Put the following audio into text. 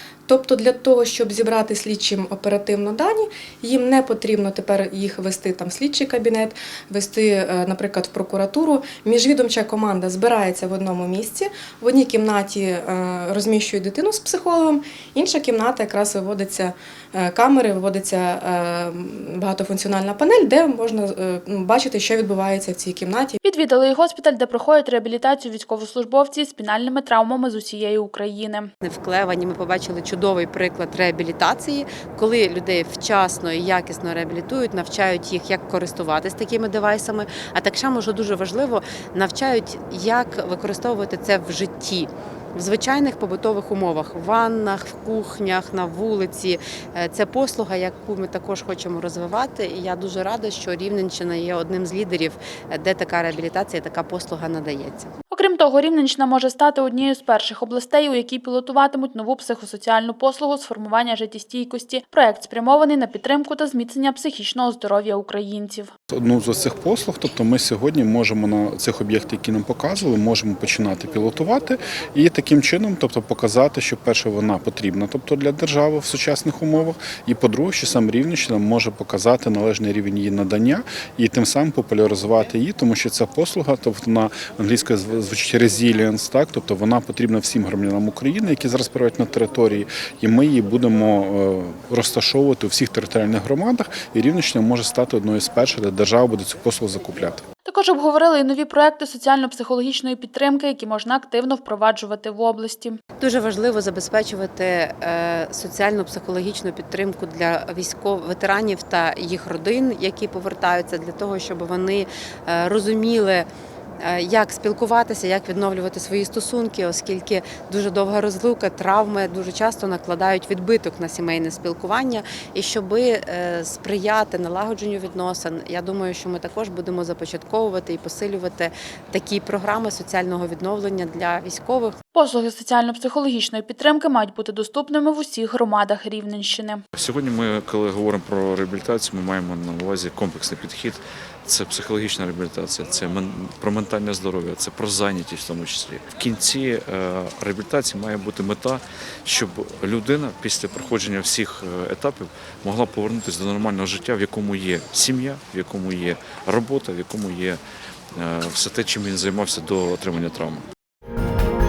Тобто для того, щоб зібрати слідчим оперативно дані, їм не потрібно тепер їх вести там в слідчий кабінет, вести, е, наприклад, в прокуратуру. Міжвідомча команда збирається в одному місці. В одній кімнаті е, розміщують дитину з психологом, інша кімната якраз виводиться е, камери, виводиться багатофункціональна панель, де можна е, бачити, що відбувається в цій кімнаті. Відвідали і госпіталь, де проходять реабілітацію військовослужбовці з спінальними травмами з усієї України. Не вклевані. Ми побачили чудовий приклад реабілітації, коли людей вчасно і якісно реабілітують, навчають їх, як користуватись такими девайсами. А так само, що дуже важливо, навчають, як використовувати це в житті. В звичайних побутових умовах, в ваннах, в кухнях, на вулиці. Е, Це послуга, яку ми також хочемо розвивати. І я дуже рада, що Рівненщина є одним з лідерів, е, де така реабілітація, така послуга надається. Окрім того, Рівненщина може стати однією з перших областей, у якій пілотуватимуть нову психосоціальну послугу з формування життєстійкості. Проект спрямований на підтримку та зміцнення психічного здоров'я українців. Одну з цих послуг, тобто ми сьогодні можемо на цих об'єктах, які нам показували, можемо починати пілотувати і таким чином, тобто показати, що перше вона потрібна, тобто для держави в сучасних умовах, і по-друге, що сам Рівненщина може показати належний рівень її надання і тим самим популяризувати її, тому що ця послуга, тобто на англійською звучить resilience, так тобто вона потрібна всім громадянам України, які зараз перебувають на території, і ми її будемо е, розташовувати у всіх територіальних громадах, і Рівненщина може стати одною з перших, де держава буде цю послугу закупляти. Також обговорили і нові проекти соціально-психологічної підтримки, які можна активно впроваджувати в області. Дуже важливо забезпечувати е, соціально-психологічну підтримку для військових ветеранів та їх родин, які повертаються, для того, щоб вони е, розуміли. Е, Як спілкуватися, як відновлювати свої стосунки, оскільки дуже довга розлука, травми дуже часто накладають відбиток на сімейне спілкування, і щоби е, сприяти налагодженню відносин, я думаю, що ми також будемо започатковувати і посилювати такі програми соціального відновлення для військових. Послуги соціально-психологічної підтримки мають бути доступними в усіх громадах Рівненщини. Сьогодні ми, коли говоримо про реабілітацію, ми маємо на увазі комплексний підхід. Це психологічна реабілітація, це про ментальне здоров'я, це про зайнятість в тому числі. В кінці е, реабілітації має бути мета, щоб людина після проходження всіх е, етапів могла повернутися до нормального життя, в якому є сім'я, в якому є робота, в якому є е, все те, чим він займався до отримання травми.